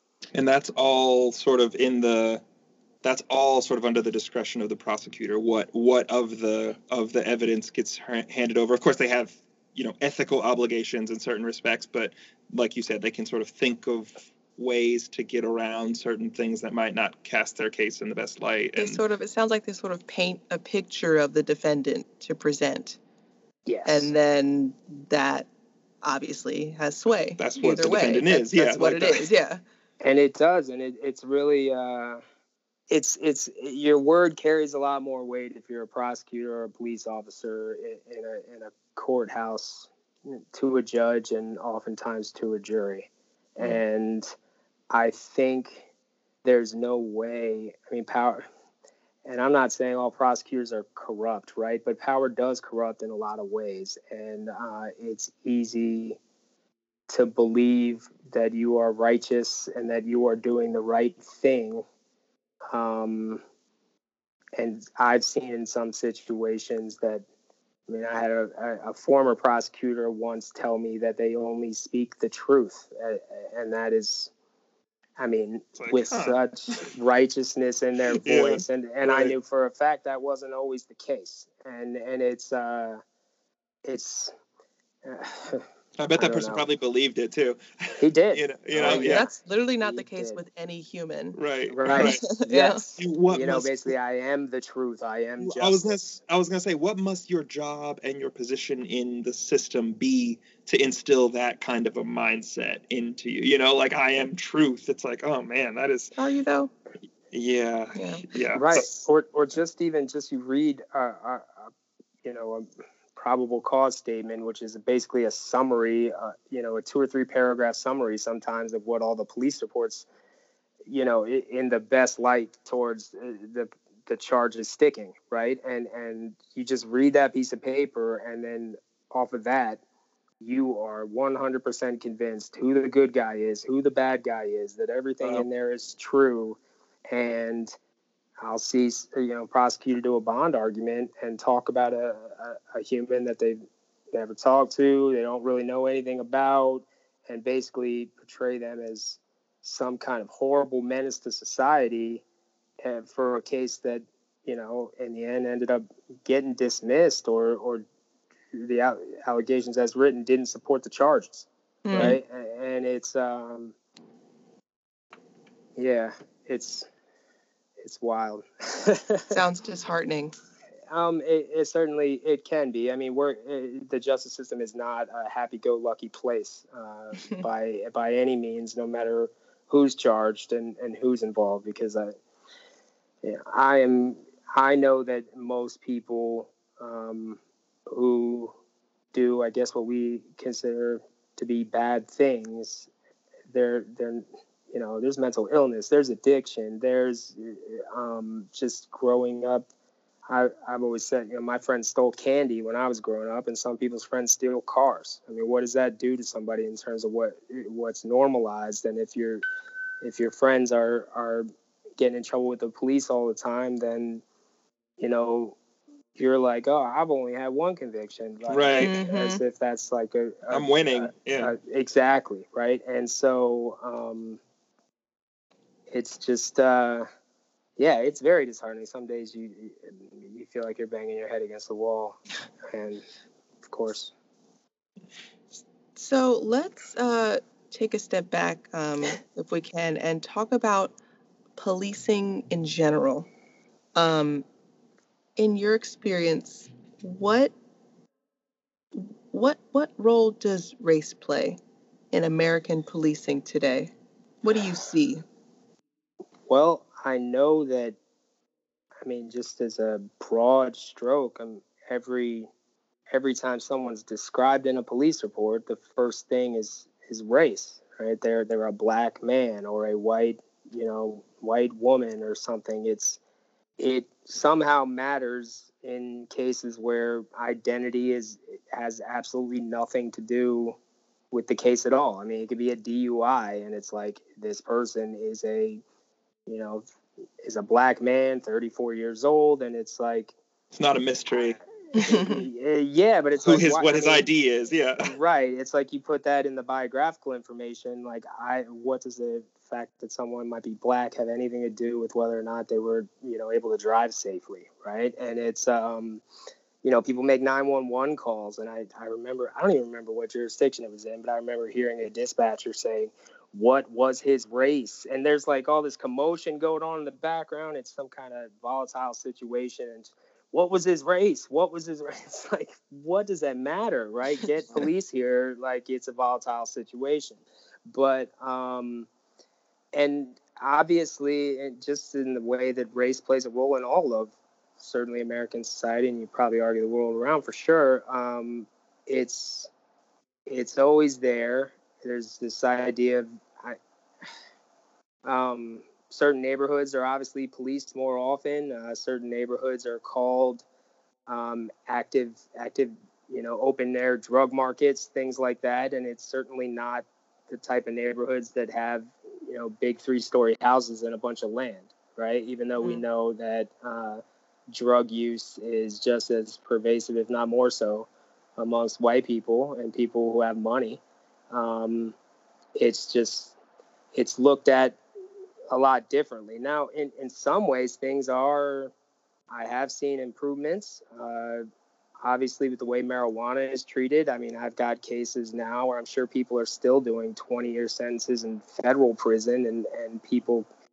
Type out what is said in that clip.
and that's all sort of in the that's all sort of under the discretion of the prosecutor what what of the of the evidence gets handed over of course they have you know ethical obligations in certain respects but like you said, they can sort of think of ways to get around certain things that might not cast their case in the best light. They sort of it sounds like they sort of paint a picture of the defendant to present. Yes. And then that obviously has sway. That's what either the way. defendant That's- is, yeah, That's what like it that. is, yeah. and it does and it, it's really uh it's it's your word carries a lot more weight if you're a prosecutor or a police officer in, in a in a courthouse to a judge and oftentimes to a jury Mm. and i think there's no way i mean power and i'm not saying all prosecutors are corrupt right but power does corrupt in a lot of ways and uh, it's easy to believe that you are righteous and that you are doing the right thing. Um, and I've seen in some situations that, I mean, I had a, a, former prosecutor once tell me that they only speak the truth. Uh, and that is, I mean, like, with huh. such righteousness in their Yeah, voice. and, and I knew for a fact that wasn't always the case. And, and it's, uh, it's, I bet that don't person know. probably believed it too. he did. you know, you know, Oh, yeah, That's literally not the case did. with any human. right, Right. right. Yes. And what you know, basically, I am the truth. I am justice. I was gonna, s- I was gonna say, what must your job and your position in the system be to instill that kind of a mindset into you? You know, like I am truth. It's like, oh man, that is, Are you though? yeah, Yeah. yeah, right, So- or or just even just you read, uh, uh, uh, you know, a probable cause statement, which is basically a summary, uh, you know, a two or three paragraph summary sometimes of what all the police reports, you know, in the best light towards uh, the the charges sticking, right? And and you just read that piece of paper, and then off of that, you are 100% convinced who the good guy is, who the bad guy is, that everything Wow. in there is true. And I'll see, you know, prosecutor do a bond argument and talk about a, a, a human that they've never talked to, they don't really know anything about, and basically portray them as some kind of horrible menace to society uh, for a case that, you know, in the end ended up getting dismissed or, or the allegations as written didn't support the charges, Mm. right? And it's um, yeah, it's it's wild. Sounds disheartening. um, it, it certainly it can be. I mean, we're uh the justice system is not a happy-go-lucky place uh, by by any means, no matter who's charged and, and who's involved. Because I, yeah, I am I know that most people um, who do, I guess, what we consider to be bad things, they're they're you know, there's mental illness, there's addiction, there's um, just growing up. I, I've always said, you know, my friends stole candy when I was growing up, and some people's friends steal cars. I mean, what does that do to somebody in terms of what what's normalized? And if you're if your friends are are getting in trouble with the police all the time, then you know you're like, oh, I've only had one conviction, like, Right. As if that's like a, a I'm winning. a- yeah, uh, exactly right and so um it's just uh yeah it's very disheartening some days you you feel like you're banging your head against the wall and of course So let's uh, take a step back, um, if we can, and talk about policing in general. Um, in your experience, what what what role does race play in American policing today? What do you see? Well i know that i mean just as a broad stroke um, every every time someone's described in a police report the first thing is is race right they're they're a black man or a white you know white woman or something it's it somehow matters in cases where identity is has absolutely nothing to do with the case at all. I mean, it could be a DUI and it's like this person is a you know is a black man, 34 years old and it's like it's not a mystery yeah, but it's who like his why- what I his mean, ID is. Yeah, right it's like you put that in the biographical information like i what does the fact that someone might be black have anything to do with whether or not they were you know able to drive safely right and it's um you know, people make 911 calls. And I, I remember, I don't even remember what jurisdiction it was in, but I remember hearing a dispatcher saying, what was his race? And there's like all this commotion going on in the background. It's some kind of volatile situation. And what was his race? What was his race? Like, what does that matter, right? Get police here. Like, it's a volatile situation. But, um, and obviously, and just in the way that race plays a role in all of certainly American society, and you probably argue the world around for sure. Um, it's it's always there. There's this idea of I, um, certain neighborhoods are obviously policed more often. Uh, certain neighborhoods are called um, active active you know open air drug markets, things like that, and it's certainly not the type of neighborhoods that have you know big three story houses and a bunch of land, right? Even though we know that. Uh, drug use is just as pervasive, if not more so, amongst white people and people who have money. Um, it's just it's looked at a lot differently now. In in some ways, things are. I have seen improvements. Uh, obviously, with the way marijuana is treated, I mean, I've got cases now where I'm sure people are still doing 20 year sentences in federal prison, and and people,